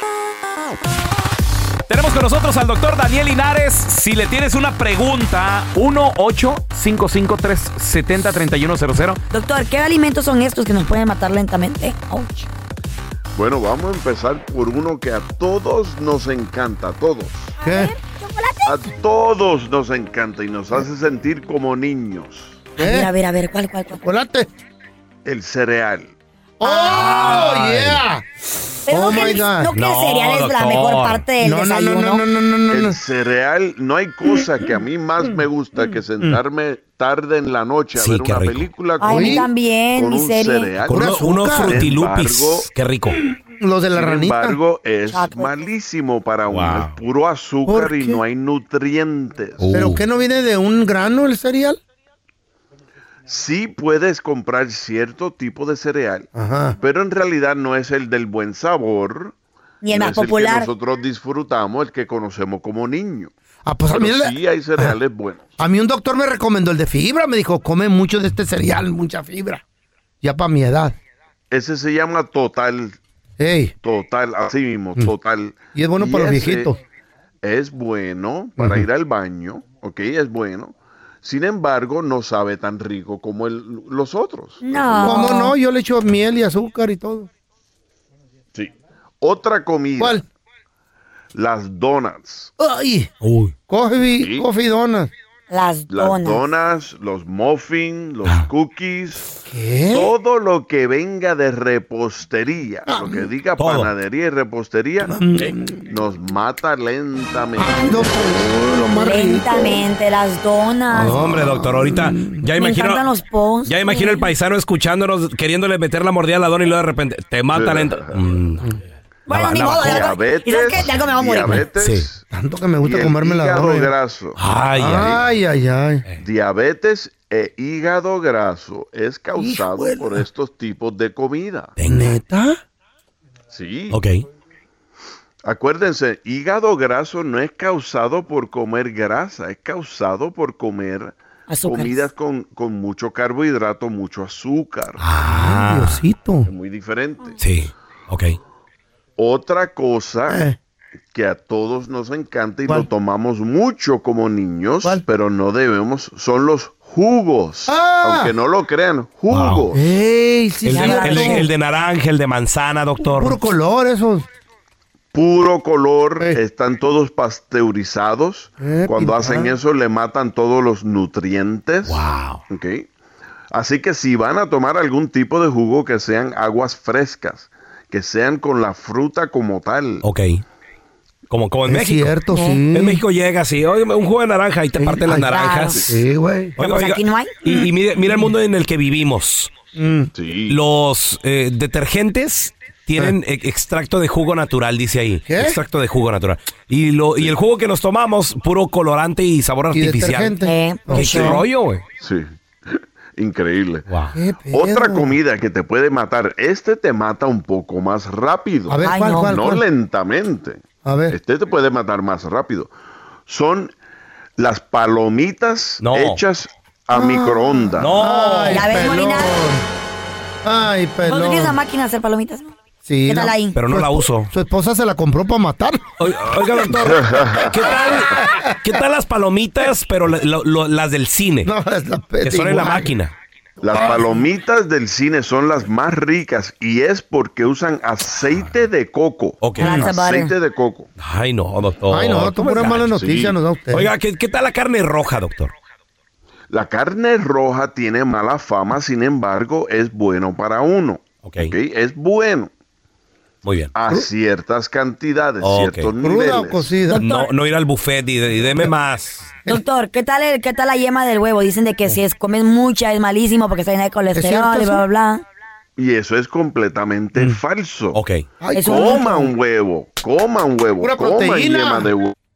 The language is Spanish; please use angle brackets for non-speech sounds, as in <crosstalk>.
Tenemos con nosotros al doctor Daniel Linares. Si le tienes una pregunta, 1 855 370 3100 Doctor, ¿qué alimentos son estos que nos pueden matar lentamente? Ouch. Bueno, vamos a empezar por uno que a todos nos encanta, a todos. ¿Qué? A todos nos encanta y nos hace sentir como niños. A ver, a ver, a ver, ¿cuál, cuál, cuál? ¿Eh? ¡Chocolate! El cereal. ¡Oh, yeah! Pero no Oh que, my God. no que el No, cereal es la doctor. mejor parte del No, no, no, desayuno. no, no, no, no, no, no. El cereal, no hay cosa que a mí más me gusta que sentarme tarde en la noche a Sí, ver qué una rico. película Ay, a con, mí también, con mi un serie. cereal. Con Pura uno- unos azúcar. frutilupis. Sin embargo- Qué rico. Los de la Sin ranita. embargo, es Chocolate. malísimo para Wow. uno. Es puro azúcar ¿Por y qué? no hay nutrientes. Uh. ¿Pero qué no viene de un grano el cereal? Sí puedes comprar cierto tipo de cereal, Ajá. pero en realidad no es el del buen sabor. Ni el no más es el que popular. nosotros disfrutamos, el que conocemos como niño. Ah, pues a mí, Pero el- sí hay cereales buenos. a mí un doctor me recomendó el de fibra. Me dijo, come mucho de este cereal, mucha fibra. Ya para mi edad. Ese se llama Total, ¡Ey! Mm. Total, así mismo, Total. Y es bueno para los ese viejitos. Es bueno para ir al baño, ¿ok? Es bueno. Sin embargo, no sabe tan rico como el- los otros. No. ¿Cómo no? Yo le echo miel y azúcar y todo. Sí. Otra comida, ¿Cuál? las donuts. ¡Ay! Uy. Coffee, Sí. coffee donas. Las Las donas. donas, los muffins, los Ah. cookies, ¿Qué? todo lo que venga de repostería, Ah. lo que diga Todo. Mm. panadería y repostería, nos mata Ay, lentamente. doctor, lo más rico. Lentamente, las donas. Ah. No, hombre, doctor, ahorita ya Mm, Me imagino. encantan los posts. Ya imagino el paisano escuchándonos, queriéndole meter la mordida a la dona y luego de repente te mata lento. Mm. Bueno, La- ni la modo, ya- Diabetes, ¿Y sabes qué? Ya que me voy a morir. diabetes, Sí. Tanto que me y gusta el comerme la hígado dona. graso. Ay, Eh. ay. Ay, ay, ay. Diabetes e hígado graso es causado Híjole. por estos tipos de comida. ¿Neta? Sí. Ok. Acuérdense, hígado graso no es causado por comer grasa, es causado por comer Azúcares. comidas con, con mucho carbohidrato, mucho azúcar. Ay, Ah, Diosito. Es muy diferente. sí. Ok. Otra cosa Eh, que a todos nos encanta y ¿Cuál? lo tomamos mucho como niños, ¿Cuál? pero no debemos, son los jugos. ¡Ah! Aunque no lo crean, jugos. ¡Ey! Sí, El de, cierto. el de- el de naranja, el de manzana, doctor. Puro color esos. puro color, Eh. están todos pasteurizados. Eh, Cuando pintada. hacen eso le matan todos los nutrientes. Wow. ¿ok? Así que si van a tomar algún tipo de jugo que sean aguas frescas, que sean con la fruta como tal. Ok. Como, como en Es México. cierto, sí. En México llega así, oye, un jugo de naranja y te Sí, parten las ay, naranjas. Sí, güey. Oiga, Pues oiga, aquí no hay. Y, y mire- mira el mundo en el que vivimos. Mm. Sí. Los eh, detergentes tienen e- extracto de jugo natural, dice ahí. Ah. ¿Qué? Extracto de jugo natural. Y, lo, y el jugo que nos tomamos, puro colorante y sabor Y artificial. detergente. Eh, Oh, ¿Qué, sí. qué rollo, güey? Sí. <laughs> Increíble. Qué Otra pedo. comida que te puede matar, este te mata un poco más rápido. A ver, Ay, ¿cuál, no. cuál, no cuál? lentamente. A ver. Este te puede matar más rápido. Son las palomitas No. hechas a Ah. microondas. No. Ay, ¿La ves, Molina? Ay, ¿No tú tienes la pelón. máquina de hacer palomitas? no? Sí, ¿Qué tal la- ahí? Pero no la uso. Su esposa se la compró para matar. Oiga, oiga, doctor, ¿qué tal, qué tal las palomitas, pero la- lo- lo- las del cine? No, es la que son en la máquina. Las palomitas del cine son las más ricas y es porque usan aceite de coco. Ok. Gracias, Aceite de coco. Ay, no, doctor. Ay, no, tú ¿Cómo pura es mala gacho? noticia sí. nos da usted. Oiga, ¿qué, qué tal la carne roja, doctor? La carne roja tiene mala fama, sin embargo, es bueno para uno. Ok, ¿ok? Es bueno muy bien. a ciertas cantidades, Ok. ciertos ¿Cruda o niveles. cocida? No, no ir al buffet y, de- y deme más. Doctor, ¿qué tal, el, ¿qué tal la yema del huevo? Dicen de que si es, comes mucha es malísimo porque está llena de colesterol cierto y bla, eso? bla, bla. Y eso es completamente falso. Mm. Ok. Ay, Es ¿cómo? un- Coma un huevo, coma un huevo, Pura coma proteína. yema de huevo.